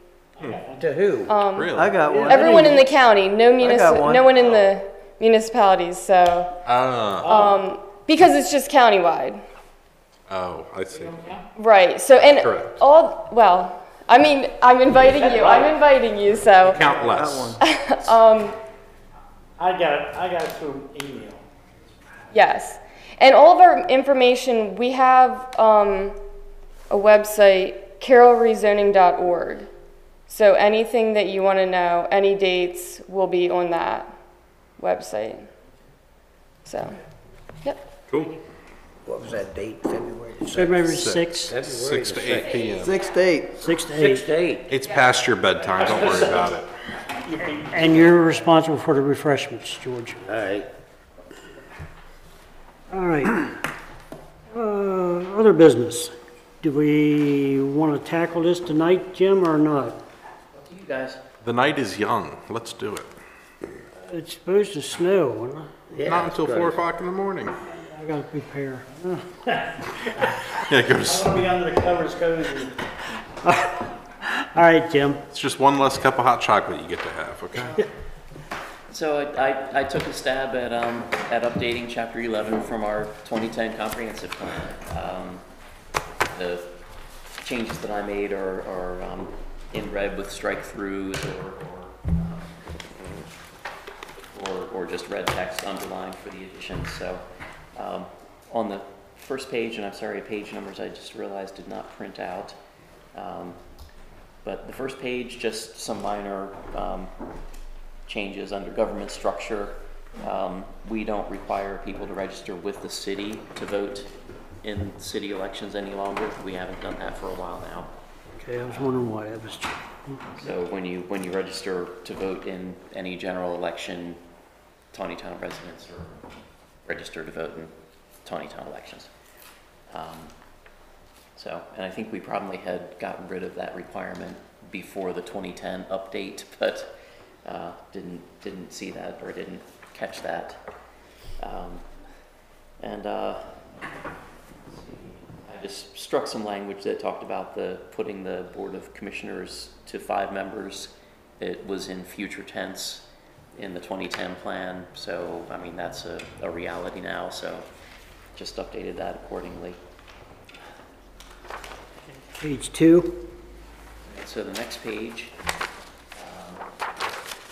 To who? Um, Really? got one. Everyone in the county, no got municipal, one. no one in the municipalities, so Ah, because it's just countywide. oh, I see. Right. So and Correct. all well, I mean, I'm inviting you. I'm inviting you, so Count less. I got it, I got it through email. Yes. And all of our information, we have um, a website, carolrezoning.org. So anything that you want to know, any dates will be on that website. So, yep. Cool. What was that date, February? the sixth? February 6th, February Six the to eight PM. Six to eight. 6 to 8. Six to eight. It's past your bedtime, don't worry about it. You can- And you're responsible for the refreshments, George. All right. All right. Uh, Other business. Do we want to tackle this tonight, Jim, or not? You guys. The night is young. Let's do it. It's supposed to snow, and Yeah, Not until it's four good. o'clock in the morning. I got to prepare. Yeah, go to s- I'll be under the covers cozy. All right, Jim. It's just one less cup of hot chocolate you get to have, okay? So I, I- I took a stab at, um, at updating chapter eleven from our twenty-ten comprehensive plan. Um, The changes that I made are, are, um, in red with strike throughs or, or, um, or, or just red text underlined for the additions, so, um, on the first page, and I'm sorry, page numbers I just realized did not print out. Um, But the first page, just some minor, um, changes under government structure. Um, We don't require people to register with the city to vote in city elections any longer. We haven't done that for a while now. Okay, I was wondering why that was. So when you, when you register to vote in any general election, Tawnytown residents are registered to vote in Tawnytown elections. Um, So, and I think we probably had gotten rid of that requirement before the 2010 update, but uh, didn't, didn't see that or didn't catch that. Um, And uh, I just struck some language that talked about the, putting the Board of Commissioners to five members. It was in future tense in the 2010 plan, so, I mean, that's a, a reality now, so just updated that accordingly. Page two. And So the next page, um,